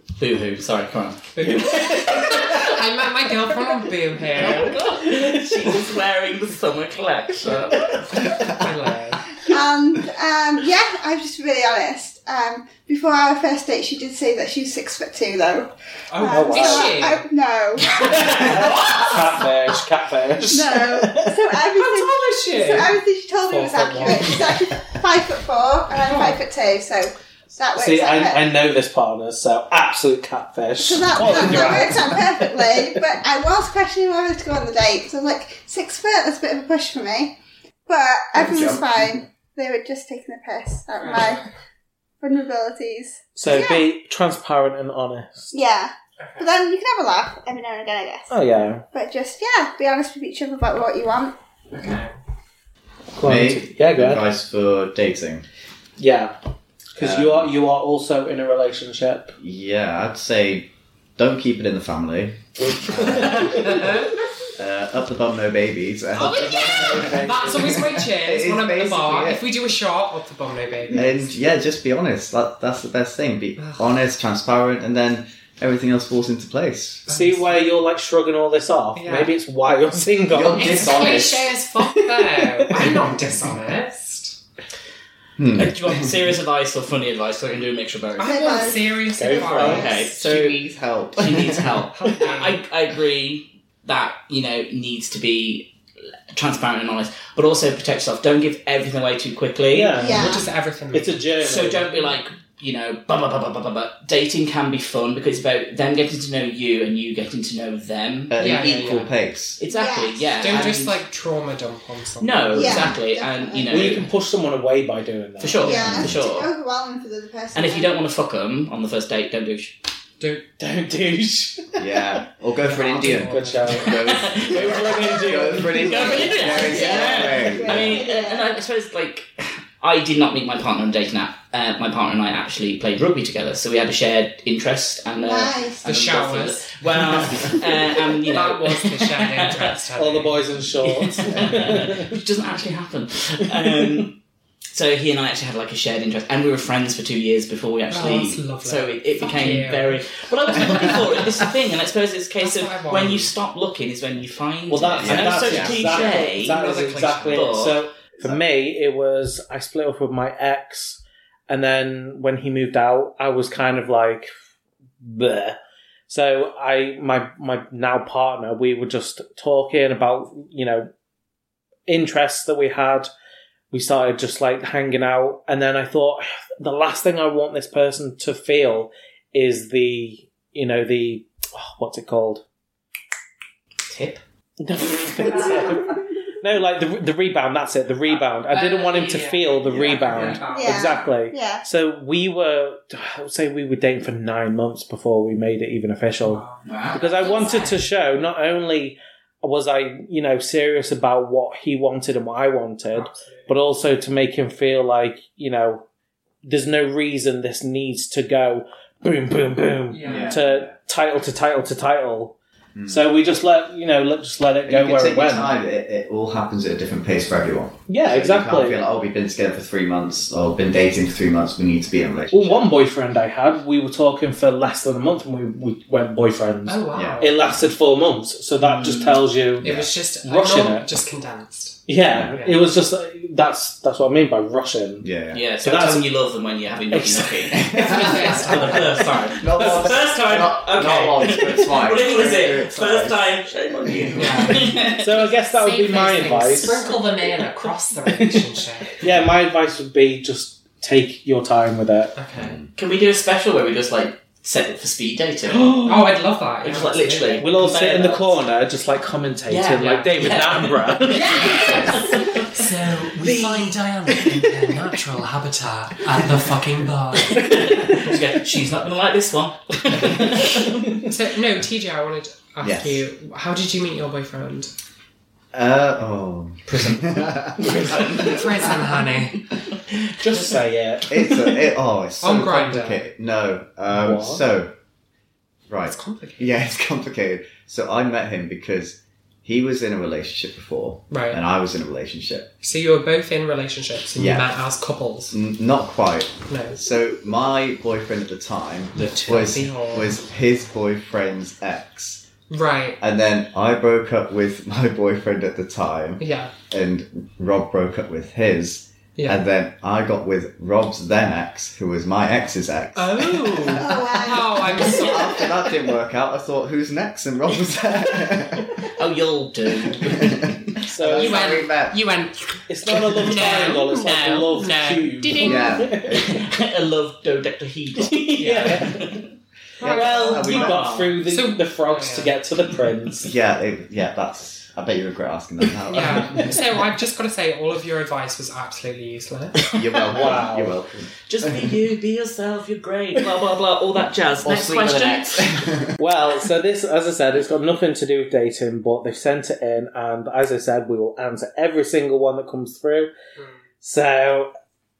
Boo hoo. Sorry, come on. I met my girlfriend on Boo here. She's wearing the summer collection. Hello. and um, yeah, I'm just really honest. Um, before our first date, she did say that she was six foot two, though. Oh, Um, is so she? I- I- no, Uh, Catfish, catfish. no. So How everything. tall is she? So everything she told me Four was foot one. accurate. She's actually five foot four, and I'm Oh. five foot two, so that works See, out. I, perfect. I know this partner, so absolute catfish. so that, Well, that, you're that right. works out perfectly, but I was questioning whether to go on the date. So I was like, six foot, that's a bit of a push for me. But everything was jump. fine. They were just taking the piss at my vulnerabilities. So Yeah. be transparent and honest. Yeah. But then you can have a laugh every now and again, I guess. Oh yeah. But just, yeah, be honest with each other about what you want. Okay. Go on. Me? Yeah, go ahead. advice for dating. Yeah, because you Um, are you are also in a relationship. Yeah, I'd say don't keep it in the family. uh, Up the Bum No Babies. and- Oh, yeah! That's always my cheers It when is I'm at the bar. basically it. If we do a shot, up the bomb, no baby. And yeah, just be honest. That, that's the best thing. Be honest, transparent, and then everything else falls into place. See where you're like shrugging all this off. Yeah. Maybe it's why you're single. You're It's dishonest. cliche as fuck, though. I'm not dishonest. Hmm. Uh, do you want serious advice or funny advice? So I can do a mixture of both. I want serious Go for it. advice. Okay, so she needs help. she needs help. Okay. I, I agree that you know it needs to be transparent and honest, but also protect yourself. Don't give everything away too quickly. Yeah. Yeah. What does everything mean? It's a journey. So don't be like you know, blah blah blah blah blah blah. blah. Dating can be fun because it's about them getting to know you and you getting to know them. At Uh, Yeah, an yeah, equal yeah. pace. Exactly. Yes. Yeah. Don't and- just like trauma dump on someone. No, Yeah, exactly, and definitely. you know Well, you can push someone away by doing that. for sure, yeah, for it's sure. overwhelming for the other person. And if you don't want to fuck them on the first date, don't douche. Don't. Don't douche. Yeah. Or go for an Indian. Good shout. Go Go for an Go for an Indian. Indian. Go for an Indian. Very smart Yeah. way. I mean, uh, and I suppose like I did not meet my partner on a dating app. Uh, my partner and I actually played rugby together, so we had a shared interest and uh, Nice. and The a love for it. showers. Well, uh, and you know, That was the shared interest. All the boys in shorts. which doesn't actually happen. Um, so he and I actually had like a shared interest, and we were friends for two years before we actually. Oh, that's lovely. So it, it Fuck became you. very. But I wasn't looking for it. This is the thing, and I suppose it's a case That's what I of want. when you stop looking is when you find. Well, that's, it. I know that's, it's such yeah, cliche. That, that Another is cliche. exactly it. But- So for me, it was I split up with my ex, and then when he moved out, I was kind of like, bleh. So I, my my now partner, we were just talking about you know interests that we had. We started just like hanging out, and then I thought the last thing I want this person to feel is the you know the what's it called Tip. no, like the the rebound. That's it. The rebound. I didn't want him to Yeah. feel the Yeah. rebound. Oh. Yeah. Exactly. yeah. So we were, I would say we were dating for nine months before we made it even Oh, official. Wow. Because I wanted to show not only was I, you know, serious about what he wanted and what I wanted, but also to make him feel like, you know, there's no reason this needs to go boom, boom, boom Yeah. to title to title to title. Mm. So we just let, you know, let, just let it And go you can where take it your went. time. It, it all happens at a different pace for everyone. Yeah, You can't exactly. feel like, oh, we've been together for three months, or been dating for three months, we need to be in a relationship. Well, one boyfriend I had, we were talking for less than a month and we, we went boyfriends. Oh Mm. wow. Yeah. It lasted four months, so that just tells you. It was just Rushing not it. just condensed. Yeah, Yeah. it was just that's that's what I mean by rushing. Yeah. Yeah, so But that's- that's when you love them when you're having nothing. Exactly. That's the first time. Not That's the once, first time. Not, not okay. once, but twice. What was it? Twice. First time. Shame on you. Yeah. So I guess that would Save be my those things, advice. Sprinkle them in across the relationship. Yeah, my advice would be just take your time with it. okay. Can we do a special where we just like set it for speed dating? Oh, I'd love that. It's yeah, like literally. We'll all sit in the Fair corner, just like commentating, Yeah, yeah. like David Yeah. Attenborough. absolutely. So we find Diana in her natural habitat at the fucking bar. She's going, She's not going to like this one. So no, TJ, I wanted to ask Yes. you, how did you meet your boyfriend? Uh, oh. Prison. Prison, honey. just say it. it's a, it, oh, it's so On Grindr. complicated. No. Um, What? so, right. It's complicated. Yeah, it's complicated. So I met him because he was in a relationship before, Right. and I was in a relationship. So you were both in relationships and Yeah. you met as couples. N- not quite. No. So my boyfriend at the time The two was behold. was his boyfriend's ex, Right. and then I broke up with my boyfriend at the time, Yeah. and Rob broke up with his, Yeah. and then I got with Rob's then ex, who was my ex's ex. oh. Oh, wow. Oh, I'm So sorry. after that didn't work out, I thought, who's next? And Rob was there. oh, you'll do. So You That's how we went- met. You went. it's not a love No, triangle; it's like a no, love no. cube. Ding. Yeah. I love dodecahedron. yeah. Yeah, Well, that's how we you met. got through the, So- the frogs to get to the prince. Yeah, it, yeah, that's. I bet you regret asking that now. Yeah. So I've just got to say, all of your advice was absolutely useless. You're welcome. Wow. You're welcome. Just be you, be yourself, you're great, blah, blah, blah, all that jazz. Or next sleep with question. an ex. Well, so this, as I said, it's got nothing to do with dating, but they've sent it in, and as I said, we will answer every single one that comes through. So